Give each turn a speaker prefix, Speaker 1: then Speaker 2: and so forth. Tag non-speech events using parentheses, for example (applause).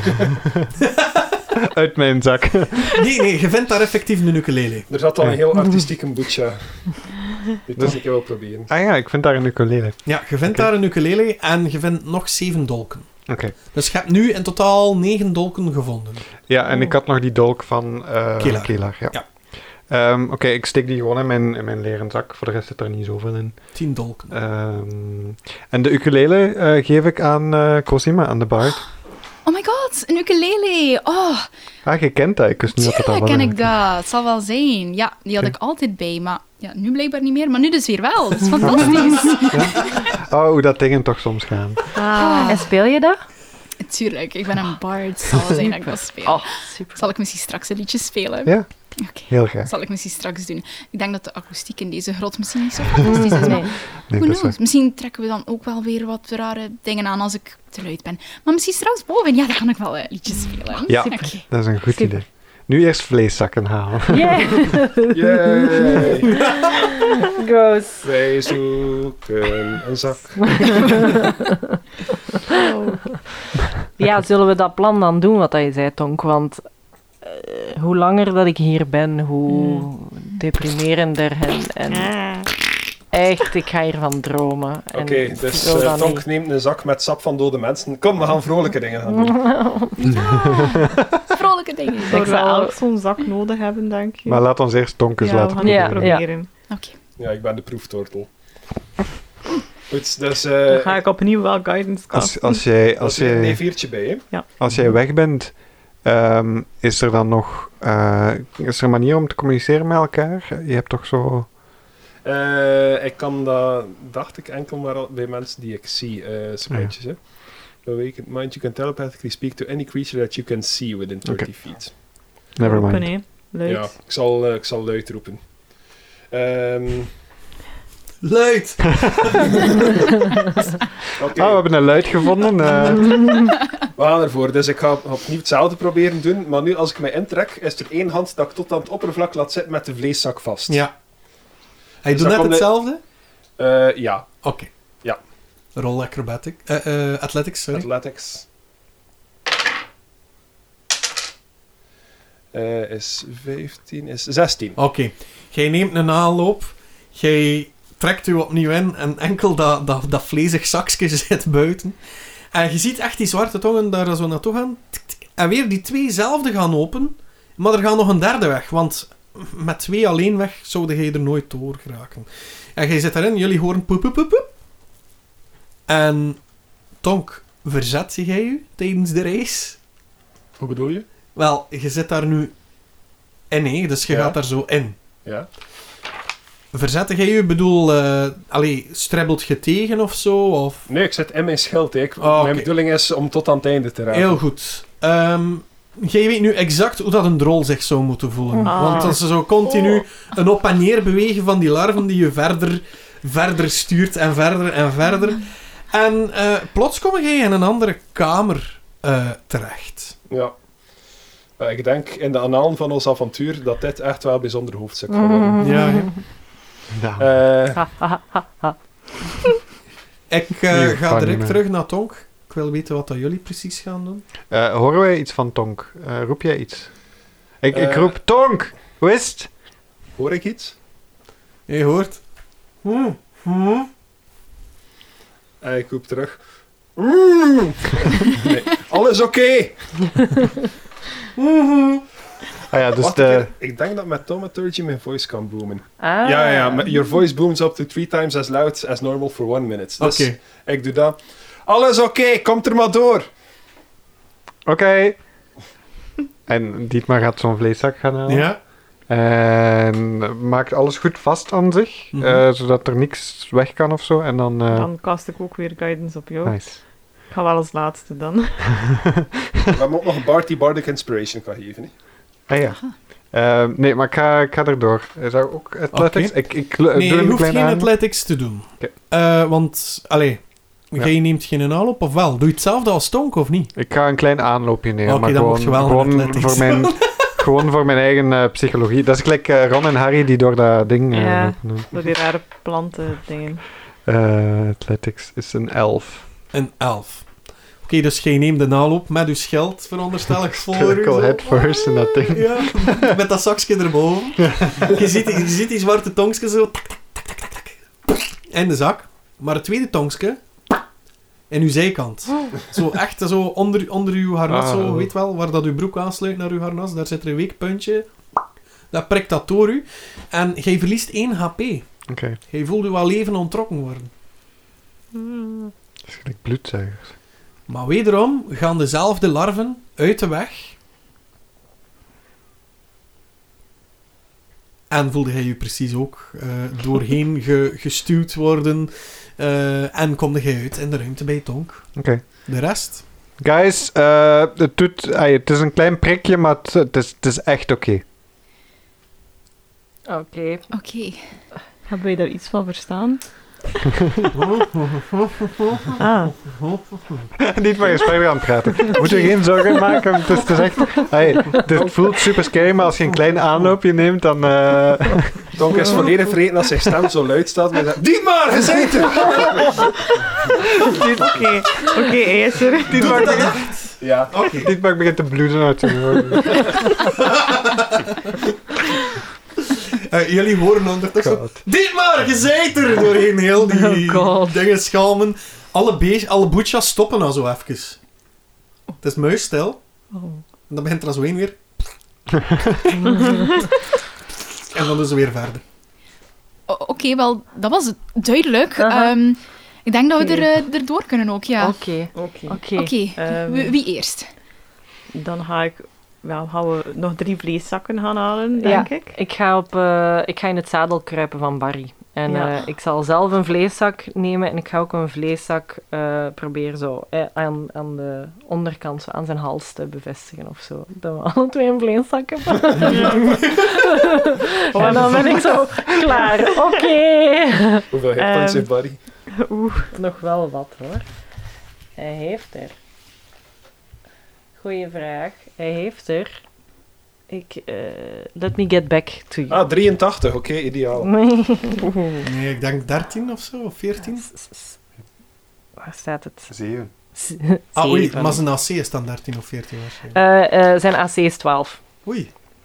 Speaker 1: Uit mijn zak. (laughs)
Speaker 2: Nee, nee, je vindt daar effectief een ukulele.
Speaker 3: Er zat al een heel artistiek een boetje. Dit
Speaker 1: Dus-
Speaker 3: is ik wel proberen.
Speaker 1: ah ja, ik vind daar een ukulele.
Speaker 2: Ja, je vindt daar een ukulele en je vindt nog zeven dolken.
Speaker 1: Oké.
Speaker 2: Dus je hebt nu in totaal negen dolken gevonden.
Speaker 1: Ja, en ik had nog die dolk van eh
Speaker 2: Kelaar.
Speaker 1: Kelaar. ja.
Speaker 2: Ja.
Speaker 1: Ehm, Oké, ik steek die gewoon in mijn, in mijn leren zak. Voor de rest zit er niet zoveel in.
Speaker 2: Tien dolken.
Speaker 1: Ehm, en de ukulele eh, geef ik aan eh Cosima, aan de baard.
Speaker 4: Oh my god, een ukulele. Oh,
Speaker 1: Ah, je kent dat. Ik wist niet dat dat
Speaker 4: tuurlijk
Speaker 1: was.
Speaker 4: ken ik
Speaker 1: eigenlijk.
Speaker 4: dat. Het zal wel zijn. Ja, die had
Speaker 1: Oké.
Speaker 4: ik altijd bij, maar ja, nu blijkbaar niet meer. Maar nu dus weer wel. Dat is fantastisch.
Speaker 1: Oh, hoe dat dingen toch soms gaan.
Speaker 5: Ah, En speel je dat?
Speaker 4: Tuurlijk, ik ben een bard. Het zal wel zijn dat ik dat speel.
Speaker 5: Oh, super.
Speaker 4: Zal ik misschien straks een liedje spelen?
Speaker 1: Ja,
Speaker 4: Oké.
Speaker 1: heel graag.
Speaker 4: Zal ik misschien straks doen. Ik denk dat de akoestiek in deze grot misschien niet zo fantastisch is.
Speaker 5: Nee.
Speaker 4: Maar
Speaker 1: Nee, dat
Speaker 4: who
Speaker 1: is waar.
Speaker 4: knows? Misschien trekken we dan ook wel weer wat rare dingen aan als ik te luid ben. Maar misschien straks boven. Ja, dan kan ik wel eh, liedjes spelen.
Speaker 1: Ja.
Speaker 4: Oké.
Speaker 1: Dat is een goed
Speaker 5: Super.
Speaker 1: idee. Nu eerst vleeszakken halen.
Speaker 5: Yeah.
Speaker 3: Yay!
Speaker 5: (laughs) Gross.
Speaker 3: Wij zoeken een zak.
Speaker 6: Oh.
Speaker 5: Ja, zullen we dat plan dan doen wat dat je zei, Tonk? Want eh, hoe langer dat ik hier ben, hoe deprimerender (laughs) en, en
Speaker 6: Ah.
Speaker 5: echt, ik ga hiervan dromen. En
Speaker 3: Oké,
Speaker 5: ik
Speaker 3: dus
Speaker 5: wil
Speaker 3: eh,
Speaker 5: dat
Speaker 3: Tonk
Speaker 5: niet.
Speaker 3: neemt een zak met sap van dode mensen. Kom, we gaan vrolijke dingen
Speaker 5: (laughs)
Speaker 3: gaan doen.
Speaker 4: Vrolijke dingen.
Speaker 6: Zouden we
Speaker 5: zou-
Speaker 6: elk zo'n zak nodig hebben, denk
Speaker 1: (laughs)
Speaker 6: je?
Speaker 1: Maar laat ons eerst donkers
Speaker 6: ja, we
Speaker 1: laten
Speaker 6: gaan het
Speaker 5: Ja,
Speaker 1: proberen.
Speaker 6: proberen.
Speaker 4: Oké.
Speaker 3: Ja, ik ben de proeftortel. Goed, dus... eh,
Speaker 6: Dan ga ik opnieuw wel guidance
Speaker 1: Als,
Speaker 6: casten.
Speaker 1: als jij,
Speaker 3: dat
Speaker 1: als
Speaker 3: is er een
Speaker 1: jij,
Speaker 3: D4'tje bij, hè?
Speaker 1: als jij weg bent, Ehm, is er dan nog... eh, is er een manier om te communiceren met elkaar? Je hebt toch zo...
Speaker 3: Eh, ik kan dat, dacht ik, enkel maar al- bij mensen die ik zie. eh smijtjes,
Speaker 1: Ah,
Speaker 3: hè. Awakened mind, you can telepathically speak to any creature that you can see within 30
Speaker 1: Oké.
Speaker 3: feet.
Speaker 1: Never mind.
Speaker 6: Open, hè. Luid.
Speaker 3: Ja, ik zal, eh, ik zal luid roepen. Ehm,
Speaker 2: Luid!
Speaker 3: Oké,
Speaker 1: Ah, we hebben een luid gevonden. eh.
Speaker 3: we gaan ervoor. Dus ik ga op- opnieuw hetzelfde proberen doen. Maar nu, als ik mij intrek, is er één hand dat ik tot aan het oppervlak laat zitten met de vleeszak vast.
Speaker 2: Ja. Hij
Speaker 3: Dus
Speaker 2: doet net
Speaker 3: dan komt de-
Speaker 2: hetzelfde?
Speaker 3: Eh, ja,
Speaker 2: Oké.
Speaker 3: Ja.
Speaker 2: Roll acrobatic. eh, eh, athletics, sorry.
Speaker 3: athletics. Eh, is 15, is 16.
Speaker 2: Oké. Jij neemt een aanloop. Jij trekt u opnieuw in. En enkel dat, dat, dat vlezig zakje (laughs) zit buiten. En je ziet echt die zwarte tongen daar zo naartoe gaan. Tik, tik. En weer die tweezelfde gaan open. Maar er gaat nog een derde weg. Want met twee alleen weg zouden jij er nooit door geraken. En jij zit erin. Jullie horen poep, poep, poep, poep. En Tonk, verzet jij je tijdens de race?
Speaker 3: Hoe bedoel je?
Speaker 2: Wel, je zit daar nu in, hè? dus je
Speaker 3: Ja.
Speaker 2: gaat daar zo in.
Speaker 3: Ja.
Speaker 2: Verzette jij je? Ik bedoel, eh allee, stribbelt je tegen of zo? Of...
Speaker 3: Nee, ik zit in mijn schild. hè. Ik,
Speaker 2: Ah, oké.
Speaker 3: Mijn bedoeling is om tot aan het einde te raken.
Speaker 2: Heel goed. Ehm, jij weet nu exact hoe dat een drol zich zou moeten voelen.
Speaker 6: Ah.
Speaker 2: Want als ze zo continu een op en neer bewegen van die larven die je verder, verder stuurt en verder en verder. En eh, plots kom jij in een andere kamer eh, terecht.
Speaker 3: Ja. Eh, ik denk in de analen van ons avontuur dat dit echt wel bijzonder hoofdstuk gaat worden.
Speaker 2: Ja, hè.
Speaker 1: Ja.
Speaker 3: Eh,
Speaker 2: Ik eh,
Speaker 1: Hier,
Speaker 2: ga
Speaker 1: kan
Speaker 2: direct
Speaker 1: niet meer.
Speaker 2: terug naar Tonk. Ik wil weten wat dat jullie precies gaan doen.
Speaker 1: Eh, horen wij iets van Tonk? Eh, roep jij iets? Ik, ik
Speaker 3: Eh.
Speaker 1: roep Tonk! Hoe is het?
Speaker 3: hoor ik iets?
Speaker 2: Je hoort. Hmm, hmm.
Speaker 3: Eh, ik roep terug. Mm. (laughs) nee, alles oké!
Speaker 1: Ah ja, dus
Speaker 3: Wacht
Speaker 1: de...
Speaker 3: een keer, Ik denk dat met Tomaturgy mijn voice kan boomen.
Speaker 5: Ah.
Speaker 3: Ja, ja, met- your voice booms up to three times as loud as normal for one minute. Dus
Speaker 2: Oké.
Speaker 3: ik doe dat. Alles oké, kom er maar door!
Speaker 1: Oké. en Dietmar gaat zo'n vleeszak gaan halen.
Speaker 2: Ja.
Speaker 1: En maakt alles goed vast aan zich.
Speaker 2: Mhm.
Speaker 1: eh, zodat er niks weg kan of zo. En dan... eh,
Speaker 6: Dan cast ik ook weer guidance op jou.
Speaker 1: nice.
Speaker 6: Ik ga wel als laatste dan.
Speaker 3: We hebben ook nog Bart die Bardic Inspiration kan geven. hè.
Speaker 1: Ah ja. Eh, nee, maar ik ga, ik ga erdoor. Is dat ook athletics? Ik, ik eh,
Speaker 2: Nee,
Speaker 1: doe
Speaker 2: je
Speaker 1: een
Speaker 2: hoeft geen
Speaker 1: kleine aan.
Speaker 2: athletics te doen.
Speaker 1: Oké.
Speaker 2: Eh, want, allee,
Speaker 1: Ja.
Speaker 2: jij neemt geen naal op of wel? Doe je hetzelfde als Tonk of niet?
Speaker 1: Ik ga een klein aanloopje nemen.
Speaker 2: Oké,
Speaker 1: maar
Speaker 2: dan
Speaker 1: gewoon,
Speaker 2: moet je wel een
Speaker 1: gewoon
Speaker 2: athletics
Speaker 1: voor mijn,
Speaker 2: (laughs)
Speaker 1: gewoon voor mijn eigen eh, psychologie. Dat is gelijk eh, Ron en Harry die door dat ding eh,
Speaker 6: Ja.
Speaker 1: lopen, hè.
Speaker 6: Door die rare planten dingen.
Speaker 1: Eh, athletics is een 11.
Speaker 2: Een elf. Oké, dus jij neemt de naal op met je schild, veronderstel
Speaker 1: (laughs)
Speaker 2: ik voor u.
Speaker 1: Critical
Speaker 2: Oh, zo.
Speaker 1: head first in
Speaker 2: (laughs)
Speaker 1: dat ding.
Speaker 2: Ja, met dat zakje erboven. Je ziet, die- je ziet die zwarte tongske zo. tak, tak, tak, tak, tak, tak. In de zak. Maar het tweede tongske. In uw zijkant. Zo echt zo onder, onder uw harnas.
Speaker 1: Ah.
Speaker 2: zo, weet wel, waar dat uw broek aansluit naar uw harnas. Daar zit er een weekpuntje. Dat prikt dat door u. En jij verliest 1 HP.
Speaker 1: Oké,
Speaker 2: Jij voelt je wel leven ontrokken worden.
Speaker 1: dat is gelijk bloedzuigers.
Speaker 2: Maar wederom gaan dezelfde larven uit de weg. En voelde hij je precies ook eh,
Speaker 1: (laughs)
Speaker 2: doorheen ge- gestuwd worden. eh, en komde hij uit in de ruimte bij Tonk.
Speaker 1: Oké.
Speaker 2: De rest?
Speaker 1: Guys, eh, het, doet, ai, het is een klein prikje, maar het, het is, het is echt oké. (laughs)
Speaker 5: Oké.
Speaker 4: Oké.
Speaker 6: Hebben wij daar iets van verstaan? (laughs) ah,
Speaker 1: Niet maar eens verder aan het
Speaker 2: (laughs)
Speaker 1: praten. Moet je geen zorgen maken. Het, is, het, is echt, ai, het, is- het voelt super scary, maar als je een klein aanloopje neemt, dan... eh, (laughs)
Speaker 3: Tonk is volledig vergeten als zijn stem zo luid staat. Maar hij zegt, Diep maar, gezeten!
Speaker 6: oké. Oké, eh, hij is er.
Speaker 1: Dietmar, begint-
Speaker 3: (laughs) Ja.
Speaker 1: Dietmar begint te bloeden uit zijn oren.
Speaker 2: Eh, jullie horen ondertussen.
Speaker 1: God.
Speaker 2: Dit maar, gezijt er! Doorheen heel die
Speaker 6: Oh God.
Speaker 2: dingen schalmen. Alle, beest- alle boetjas stoppen nou zo even. Het is muisstil.
Speaker 6: Oh.
Speaker 2: En dan begint er als weer.
Speaker 6: (laughs)
Speaker 2: en dan is het weer verder.
Speaker 4: O- Oké, wel, dat was duidelijk.
Speaker 6: Aha.
Speaker 4: Ehm, ik denk dat we
Speaker 6: Oké.
Speaker 4: er, eh, erdoor kunnen ook, ja. Oké,
Speaker 5: Oké.
Speaker 6: Oké.
Speaker 5: Oké.
Speaker 6: Ehm,
Speaker 4: wie, wie eerst?
Speaker 6: Dan ga ik wel gaan we nog drie vleeszakken gaan halen, denk ik.
Speaker 5: Ik ga, op, eh, ik ga in het zadel kruipen van Barry. En
Speaker 6: Ja.
Speaker 5: eh, ik zal zelf een vleeszak nemen en ik ga ook een vleeszak eh, proberen zo eh, aan, aan de onderkant, zo aan zijn hals te bevestigen of zo. Dat we (laughs) alle twee een vleeszak
Speaker 6: (laughs)
Speaker 5: hebben. en dan ben ik zo
Speaker 6: (laughs)
Speaker 5: klaar. Oké.
Speaker 3: Hoeveel hitpoints
Speaker 6: Ehm,
Speaker 3: heeft Barry?
Speaker 6: Oeh,
Speaker 5: Nog wel wat hoor. Hij heeft er. Goeie vraag. Hij heeft er. Ik, eh, let me get back to you.
Speaker 3: Ah, 83. Oké, ideaal.
Speaker 2: Nee, ik denk 13 of zo, of 14.
Speaker 5: Waar staat het?
Speaker 1: Zeven.
Speaker 2: Ah, oei,
Speaker 5: Zeven.
Speaker 2: maar zijn AC is dan 13 of 14 waarschijnlijk.
Speaker 5: Eh, eh, zijn AC is 12.
Speaker 2: Oei.